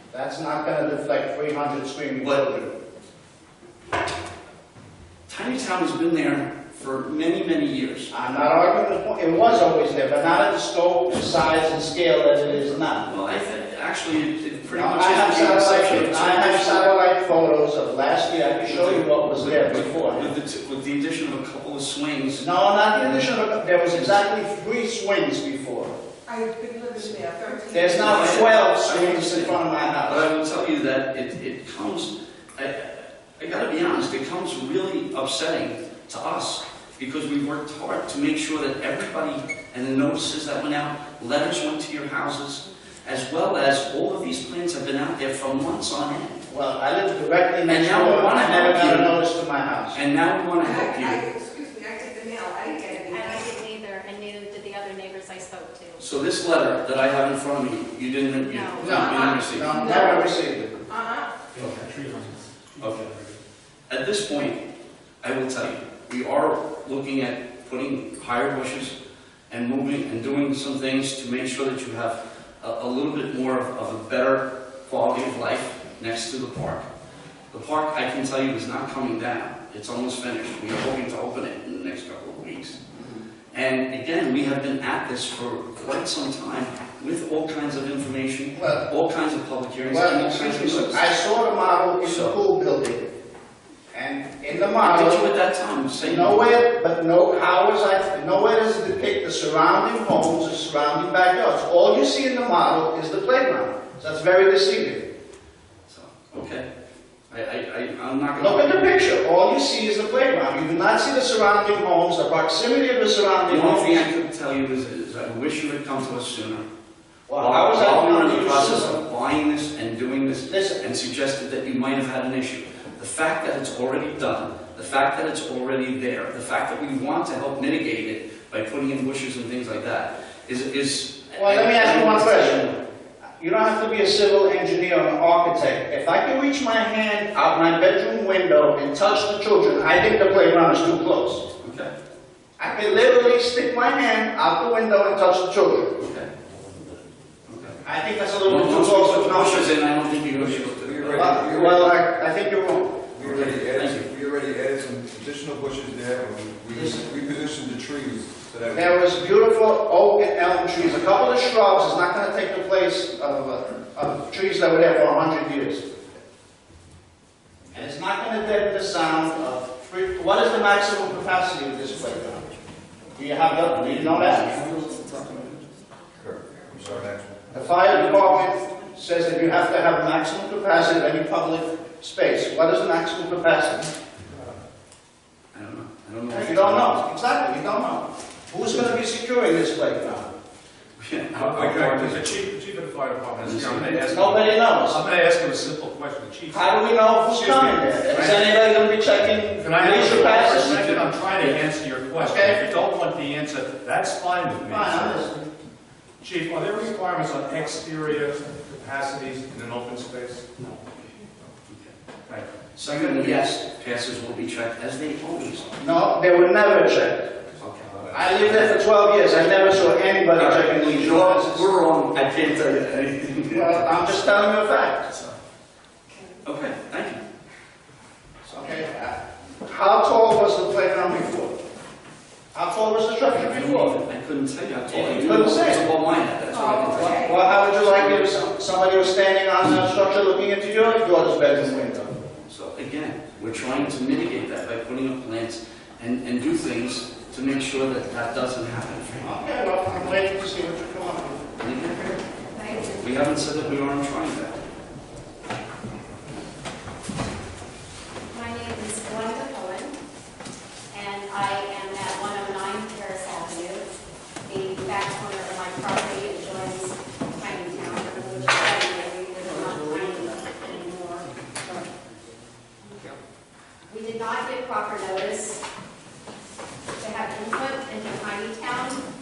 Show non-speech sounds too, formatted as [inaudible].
that's not gonna deflect three hundred screaming What? children. Tiny Town has been there for many, many years. I'm not arguing, the point. it was always there, but not at the scope, size, and scale that it is now. Well, I think, actually, it- it pretty Now, much I have is the satellite, exception. I have satellite photos of last year, I can show you what was there With- before. With the, t- with the addition of a couple of swings, No, not the addition of, there was exactly three swings before. I've been living there 13 years. There's now twelve swings in front of my But house. I will tell you that it, it comes, I, I gotta be honest, it comes really upsetting to us because we worked hard to make sure that everybody, and the notices that went out, letters went to your houses, as well as all of these plans have been out there for months on end. Well, I live directly next now door, we wanna I never got help a you. notice to my house. And now we wanna help I, you. I- excuse me, I did the mail, I didn't get And I any. didn't either, and neither did the other neighbors I spoke to. So this letter that I have in front of me, you didn't, you, you No. didn't receive? No, never received it. Uh-huh, Okay. At this point, I will tell you, we are looking at putting higher bushes and moving and doing some things to make sure that you have a, a little bit more of, of a better quality of life next to the park. The park, I can tell you, is not coming down. It's almost finished. We are hoping to open it in the next couple of weeks. And again, we have been at this for quite some time with all kinds of information, Well- all kinds of public hearings, and Well, all kinds excuse of me, sir, I notices. saw the model in the So- pool building, and in the How did model, you at that time say no? nowhere, but no, how is that, nowhere does it depict the surrounding homes, the surrounding backyards. All you see in the model is the playground, so that's very deceiving. So, okay. I, I, I, I'm not Look gonna. at the picture, all you see is the playground, you do not see the surrounding homes, the proximity of the surrounding The only thing homes. I could tell you is, is I wish you had come to us sooner. Well, how is that While we were in the not process used? of buying this and doing this Listen, and suggested that you might have had an issue. The fact that it's already done, the fact that it's already there, the fact that we want to help mitigate it by putting in bushes and things like that is, is. Well, let me ask you one question. You don't have to be a civil engineer or an architect. If I can reach my hand out my bedroom window and touch the children, I think the playground is too close. Okay, I can literally stick my hand out the window and touch the children. okay. Okay. I think that's a little bit too Once we close put for the numbers. bushes in, I don't think you're gonna be able to. Well, well, I, I think you're wrong. We already Thank added, we already added some additional bushes there, and we, Yes. we positioned the trees so that. There was beautiful oak and elm trees, a couple of shrubs is not gonna take the place of, uh, of trees that were there for hundred years. And it's not gonna deaden the sound of, three- what is the maximum capacity of this playground? Do you have that, do you know that? I'm sorry, that's- The fire department says that you have to have maximum capacity of any public space. What is the maximum capacity? I don't know, I don't know. You don't know, exactly, you don't know. Who's gonna be securing this playground? [laughs] Okay, The chief, the chief of the fire department is coming to ask. Nobody knows. I'm gonna ask him a simple question, the chief. How do we know who's coming there? Is anybody gonna be checking Can I ask you leisure a passes? question? I'm trying to answer your question. Okay. If you don't want the answer, that's fine with Fine, me. I'm sir. listening. Chief, are there requirements on exterior capacities in an open space? No. Thank you. Secondly, yes, passes will be checked as they always are. No, they were never checked. Okay. I lived there for 12 years, I never saw anybody checking leisure passes. We're wrong, I can't tell you anything. Well, I'm just telling you a fact, [laughs] Okay, thank you. okay? How tall was the playground before? How tall was the structure I before? couldn't- I couldn't tell you, I told you. You couldn't say. It's above my head, that's what I can tell you. okay. Well, how would you like it if some- somebody was standing on that structure looking into your daughter's bedroom window? So again, we're trying to mitigate that by putting up plants and, and do things to make sure that that doesn't happen. Okay, well, I'm waiting to see what you come up with. thank you. We haven't said that we aren't trying that. My name is Glenda Cohen, and I am at 109 Terrace Avenue. The back corner of my property adjoins Tiny Town, which is not tiny anymore. We did not get proper notice to have input into Tiny Town